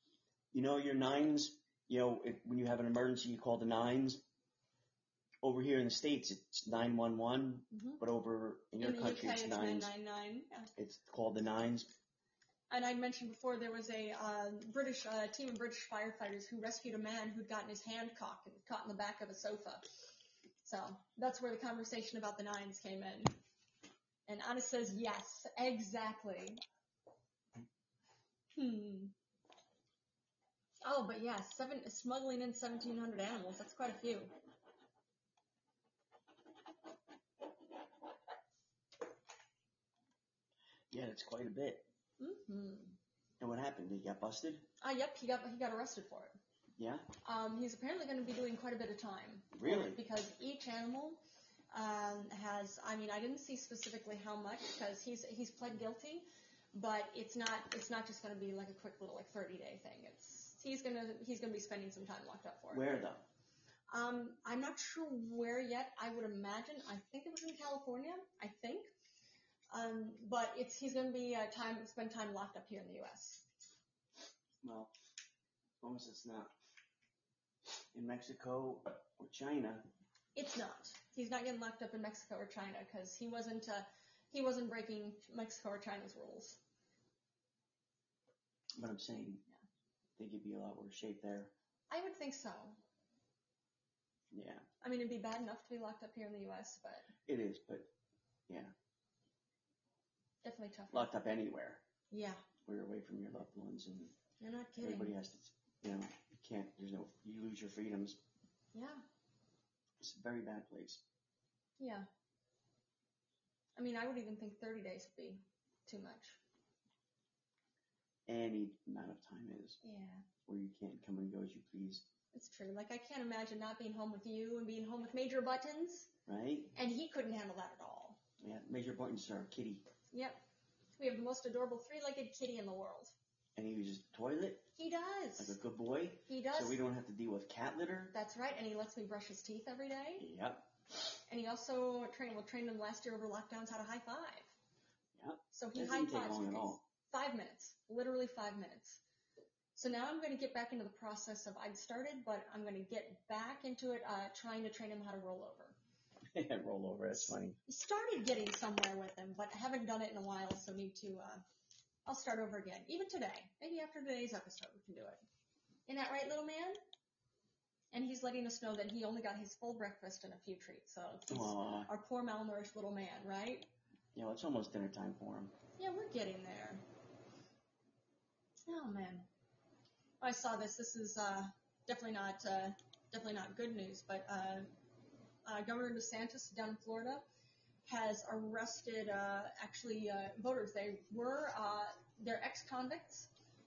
you know, your nines, you know, if, when you have an emergency, you call the nines. Over here in the States, it's 911, Mhm. but over in your in the country, UK, it's it's nines. 999. Yeah. It's called the nines. And I mentioned before there was a uh, British uh, team of British firefighters who rescued a man who'd gotten his hand caught and caught in the back of a sofa. So that's where the conversation about the nines came in. And Anna says, "Yes, exactly." Hmm. Oh, but yeah, seven smuggling in seventeen hundred animals. That's quite a few. Yeah, it's quite a bit. Mm-hmm. And what happened? Did he get busted? Ah, yep, he got he got arrested for it. Yeah? Um, he's apparently going to be doing quite a bit of time. for it Really? Because each animal um, has, I mean, I didn't see specifically how much because he's he's pled guilty, but it's not it's not just going to be like a quick little like 30 day thing. It's he's gonna he's gonna be spending some time locked up for it. Where, though? Um, I'm not sure where yet. I would imagine. I think it was in California. I think. Um, but it's he's going to be uh, time spend time locked up here in the U.S. Well, as long as it's not in Mexico or China. It's not. He's not getting locked up in Mexico or China because he wasn't. Uh, he wasn't breaking Mexico or China's rules. But I'm saying, I think he'd be a lot worse shape there. I would think so. Yeah. I mean, it'd be bad enough to be locked up here in the U.S., but It is, but yeah, definitely tough. locked up anywhere Yeah, where you're away from your loved ones and you're not kidding. everybody has to, you know, you can't, there's no, you lose your freedoms. Yeah, It's a very bad place. yeah. I mean, I would even think 30 days would be too much. Any amount of time is Yeah. where you can't come and go as you please. It's true. Like I can't imagine not being home with you and being home with Major Buttons, right? and he couldn't handle that at all. Yeah, Major Button's our kitty, Yep. We have the most adorable three-legged kitty in the world. and he uses the toilet He like a does. good boy, He does. so we don't have to deal with cat litter. That's right, and he lets me brush his teeth every day. Yep. And he also trained well trained him last year over lockdowns how to high five. Yep. So he That high didn't take fives long with at me. all. five minutes, literally five minutes. So now I'm going to get back into the process of I'd started, but I'm going to get back into it, uh, trying to train him how to roll over. Roll over. That's funny. I started getting somewhere with him, but I haven't done it in a while, so need to. Uh, I'll start over again, even today. Maybe after today's episode, we can do it. Isn't that right, little man? And he's letting us know that he only got his full breakfast and a few treats. So he's Aw, our poor malnourished little man, right? you know it's almost dinner time for him. Yeah, we're getting there. Oh man, I saw this. This is uh, definitely not uh, definitely not good news. But uh, uh, Governor DeSantis down in Florida has arrested uh, actually uh, voters. They were uh, they're ex-convicts